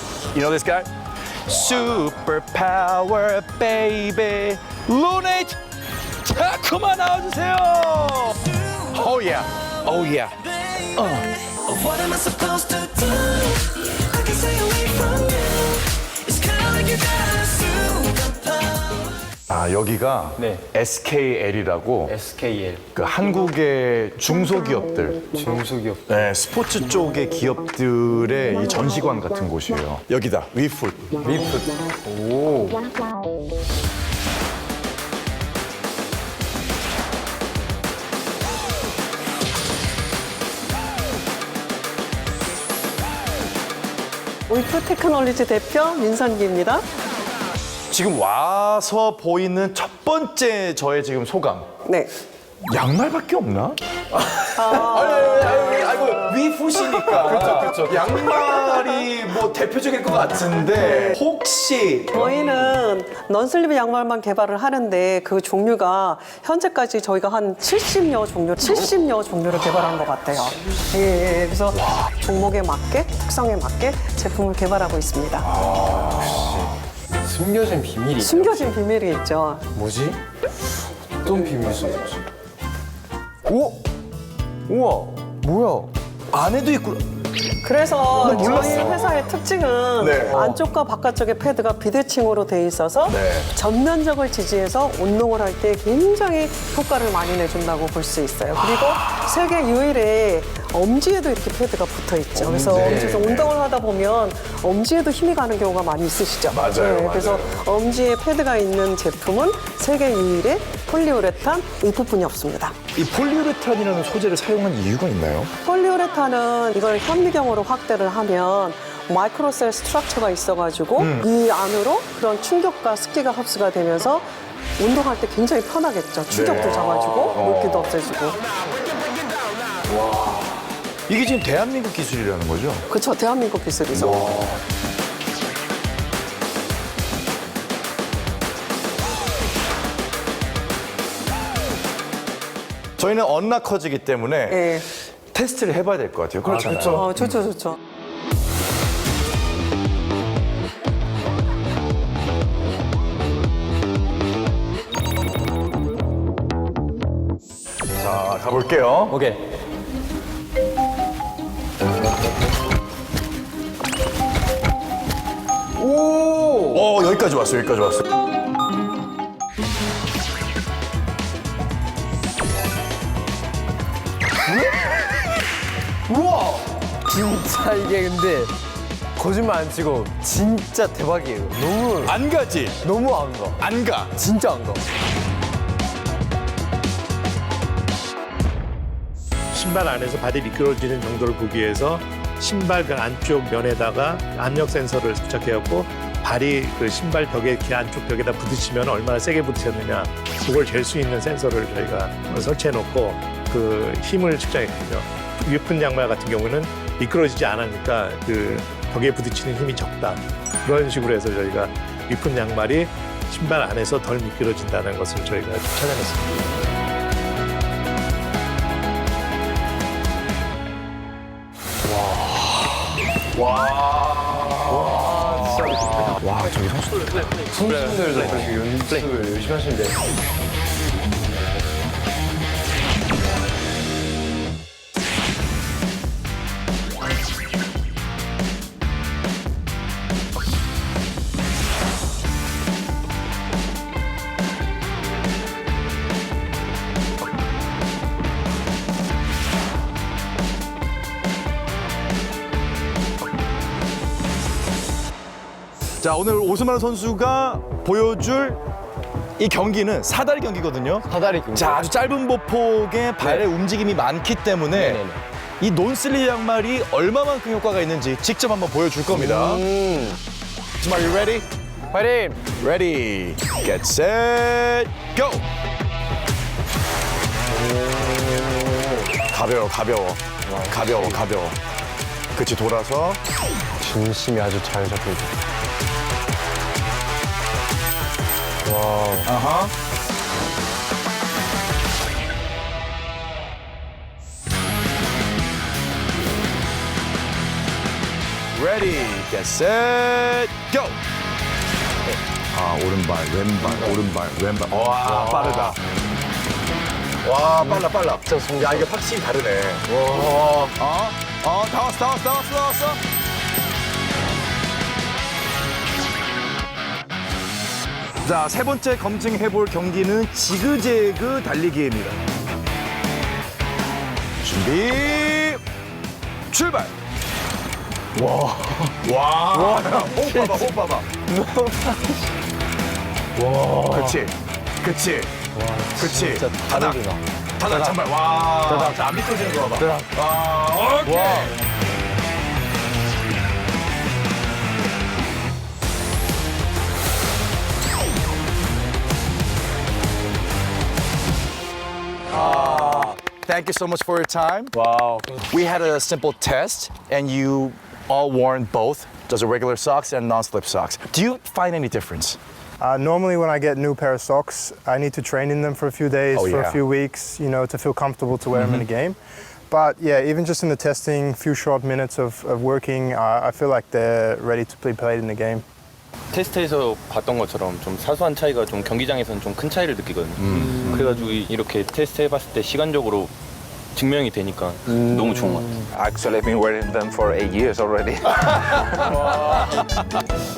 You know this guy? Superpower baby, Lunate. Takuma 그만 Oh yeah, oh yeah. Oh. What am I supposed to do? I can stay away from you. It's kinda like you got 아, 여기가 네. SKL이라고 SKL 그 한국의 중소기업들 중소기업 네, 스포츠 쪽의 기업들의 이 전시관 같은 곳이에요. 여기다 위풋. 리프트 오 위프 테크놀리지 대표 민선기입니다. 지금 와서 보이는 첫 번째 저의 지금 소감. 네. 양말밖에 없나? 아니, 아니, 아니, 아니, 아니, 위풋이니까. 그렇죠, 그렇죠. 양말이 뭐 대표적일 것 같은데 혹시 저희는 넌슬리브 양말만 개발을 하는데 그 종류가 현재까지 저희가 한 70여 종류, 70여 종류를 개발한 것 같아요. 예, 예. 그래서 종목에 맞게, 특성에 맞게 제품을 개발하고 있습니다. 숨겨진 비밀이 숨겨진 비밀이 있죠. 뭐지? 어떤 비밀이지? 오 우와 뭐야 안에도 있고 그래서 저희 회사의 특징은 네. 안쪽과 바깥쪽의 패드가 비대칭으로 돼 있어서 네. 전면적을 지지해서 운동을 할 때 굉장히 효과를 많이 내준다고 볼 수 있어요. 그리고 세계 유일의 엄지에도 이렇게 패드가 붙어 있죠. 그래서 엄지에서 운동을 하다 보면 엄지에도 힘이 가는 경우가 많이 있으시죠. 네, 맞아요, 그래서 엄지에 패드가 있는 제품은 세계 유일의 폴리우레탄 의부분이 없습니다. 이 폴리우레탄이라는 소재를 사용한 이유가 있나요? 폴리우레탄은 이걸 현미경으로 확대를 하면 마이크로셀 스트럭처가 있어가지고 이 안으로 그런 충격과 습기가 흡수가 되면서 운동할 때 굉장히 편하겠죠. 충격도 잡아주고 물기도 없애주고. 이게 지금 대한민국 기술이라는 거죠? 그쵸 대한민국 기술이죠. 저희는 언라커즈이기 때문에 예. 테스트를 해봐야 될 것 같아요. 그렇잖아요. 어, 좋죠 좋죠. 자, 가볼게요. 오케이 어, 여기까지 왔어, 여기까지 왔어. 진짜 이게 근데 거짓말 안 치고 진짜 대박이에요 너무 안 가지? 너무 안 가 안 가. 진짜 안 가 신발 안에서 발이 미끄러지는 정도를 보기 위해서 신발 그 안쪽 면에다가 압력 센서를 부착해갖고 발이 그 신발 벽에 이렇게 안쪽 벽에다 부딪히면 얼마나 세게 부딪혔느냐 그걸 잴 수 있는 센서를 저희가 설치해놓고 그 힘을 측정했거든요. 위픈 양말 같은 경우는 미끄러지지 않으니까 그 벽에 부딪히는 힘이 적다. 그런 식으로 해서 저희가 위픈 양말이 신발 안에서 덜 미끄러진다는 것을 저희가 찾아냈습니다. 선수들도 그렇게 연습을 열심히 하시는데 자, 오늘 오스만 선수가 보여줄 이 경기는 사다리 경기거든요. 사다리 경기 자, 아주 짧은 보폭에 발의 움직임이 많기 때문에 네네네. 이 논슬리 양말이 얼마만큼 효과가 있는지 직접 한번 보여줄 겁니다. 음 Are you ready? 파이팅 Ready, get set, go! 가벼워, 가벼워. 가벼워, 가벼워. 그치, 돌아서. 중심이 아주 잘 잡혀 있어 와 아하. Ready, 아 오른발, 왼발, 오른발, 왼발. 와, 빠르다. 와 빨라 빨라. 야 이게 확실히 다르네. 와. 아, 아, 다 왔어, 다 왔어, 다 왔어, 다 왔어. 자, 세 번째 검증해볼 경기는 지그재그 달리기입니다. 준비, 출발! 와, 와, 와, 호흡 봐봐, 호흡 봐봐. 와, 그렇지, 그렇지, 그렇지. 진짜 바닥. 바닥 정말 와, 자, 안 미끄러지는 거 봐봐. 와, 오케이. Thank you so much for your time. Wow. We had a simple test, and you all worn both, just regular socks and non-slip socks. Do you find any difference? Uh, normally, when I get new pair of socks, I need to train in them for a few days, Oh, for yeah. Mm-hmm. a few weeks, you know, to feel comfortable to wear them in a game. But yeah, even just in the testing, few short minutes of, of working, uh, I feel like they're ready to be played in the game. 테스트에서 봤던 것처럼 좀 사소한 차이가 좀 경기장에서는 좀 큰 차이를 느끼거든요. 그래가지고 이- 이렇게 테스트 해봤을 때 시간적으로 증명이 되니까 너무 좋은 것 같아요. Actually, I've been wearing them for eight years already.